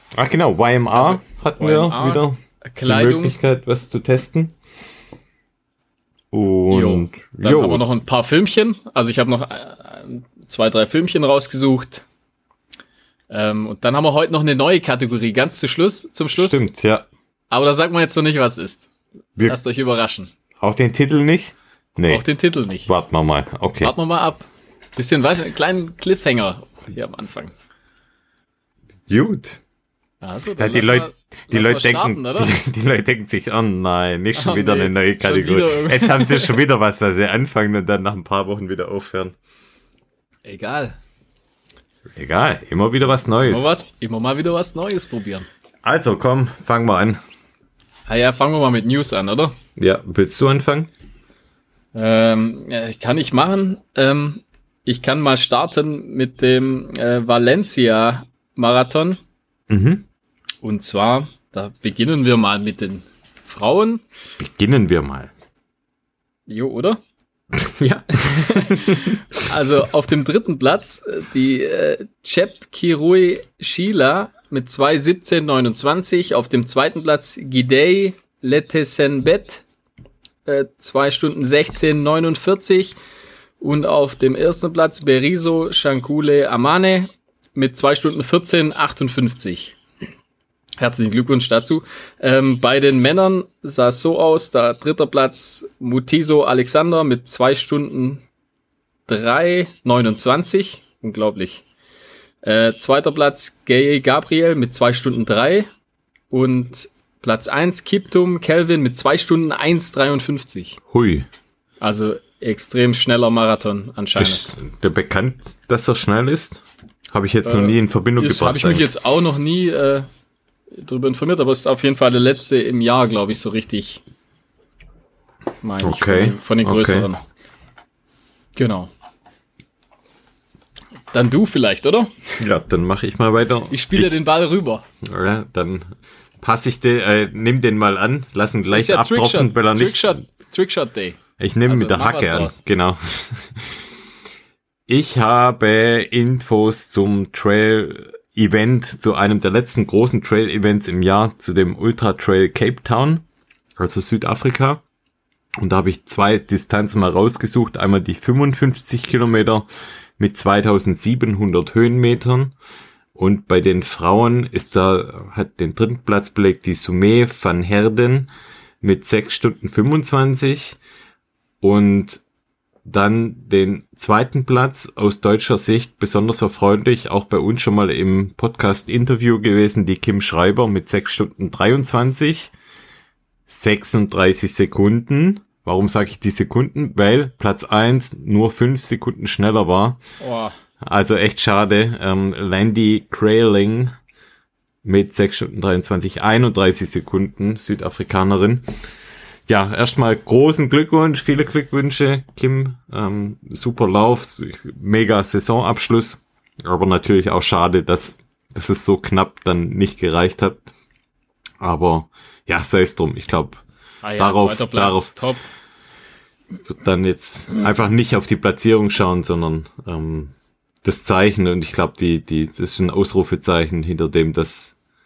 Ach genau, YMA hatten wir YMA, wieder die Kleidung. Möglichkeit, was zu testen. Und Dann jo, haben wir noch ein paar Filmchen. Also ich habe noch äh, zwei, drei Filmchen rausgesucht. Ähm, und dann haben wir heute noch eine neue Kategorie, ganz zu Schluss, zum Schluss. Stimmt, ja. Aber da sagt man jetzt noch nicht, was ist. Wir, Lasst euch überraschen. auch den Titel nicht? Nee. Auch den Titel nicht. Warten wir mal. Okay. Warten wir mal ab. Bisschen, weißt du, einen kleinen Cliffhanger hier am Anfang. Gut. Also, Ja, die Leute, die Leute denken, starten, die, die Leute denken sich, oh nein, nicht schon Oh wieder nee, eine neue Kategorie. Jetzt haben sie schon wieder was, was sie anfangen und dann nach ein paar Wochen wieder aufhören. Egal. Egal, immer wieder was Neues. Immer, was, immer mal wieder was Neues probieren. Also komm, fangen wir an. Ah ja, fangen wir mal mit News an, oder? Ja, willst du anfangen? Ähm, äh, kann ich machen. Ähm, ich kann mal starten mit dem äh, Valencia Marathon. Mhm. Und zwar, da beginnen wir mal mit den Frauen. Beginnen wir mal. Jo, oder? ja. Also auf dem dritten Platz äh, die äh, Cep Kirui Sheila mit 2.17.29. Auf dem zweiten Platz Gidey Letesenbet äh, 2 Stunden 16.49. Und auf dem ersten Platz Beriso Shankule Amane mit 2 Stunden 14.58. Herzlichen Glückwunsch dazu. Ähm, bei den Männern sah es so aus, da dritter Platz Mutiso Alexander mit 2 Stunden 3,29. Unglaublich. Äh, zweiter Platz Gay Gabriel mit 2 Stunden 3. Und Platz 1 Kiptum Kelvin mit 2 Stunden 1,53. Hui. Also extrem schneller Marathon anscheinend. Ist der bekannt, dass er schnell ist? Habe ich jetzt noch nie in Verbindung Ist, gebracht. habe ich mich eigentlich. jetzt auch noch nie äh, darüber informiert, aber es ist auf jeden Fall der letzte im Jahr, glaube ich, so richtig. Meine ich, Okay, von, den- von den okay. größeren. Genau. Dann du vielleicht, oder? ja, dann mache ich mal weiter. Ich spiele den Ball rüber. Ja, dann passe ich den, äh, nimm den mal an, lass ihn gleich Ist ja abtropfen, weil er nicht. Trickshot, Trickshot Day. Ich nehme Also mit der Hacke an. Genau. Ich habe Infos zum Trail-Event, zu einem der letzten großen Trail-Events im Jahr, zu dem Ultra Trail Cape Town, also Südafrika. Und da habe ich zwei Distanzen mal rausgesucht. Einmal die 55 Kilometer mit 2700 Höhenmetern. Und bei den Frauen ist da, hat den dritten Platz belegt die Sume van Herden mit 6 Stunden 25 und dann den zweiten Platz aus deutscher Sicht besonders erfreulich, auch bei uns schon mal im Podcast-Interview gewesen, die Kim Schreiber mit 6 Stunden 23, 36 Sekunden. Warum sage ich die Sekunden? Weil Platz 1 nur 5 Sekunden schneller war. Oh, Also echt schade. Ähm, Landy Crailing mit 6 Stunden 23, 31 Sekunden, Südafrikanerin. Ja, erstmal großen Glückwunsch, viele Glückwünsche, Kim. Ähm, super Lauf, mega Saisonabschluss. Aber natürlich auch schade, dass, dass es so knapp dann nicht gereicht hat. Aber ja, sei es drum. Ich glaube, ah ja, Darauf- Platz, darauf- top. wird dann jetzt einfach nicht auf die Platzierung schauen, sondern ähm, das Zeichen. Und ich glaube, die, die, das ist ein Ausrufezeichen, hinter dem das,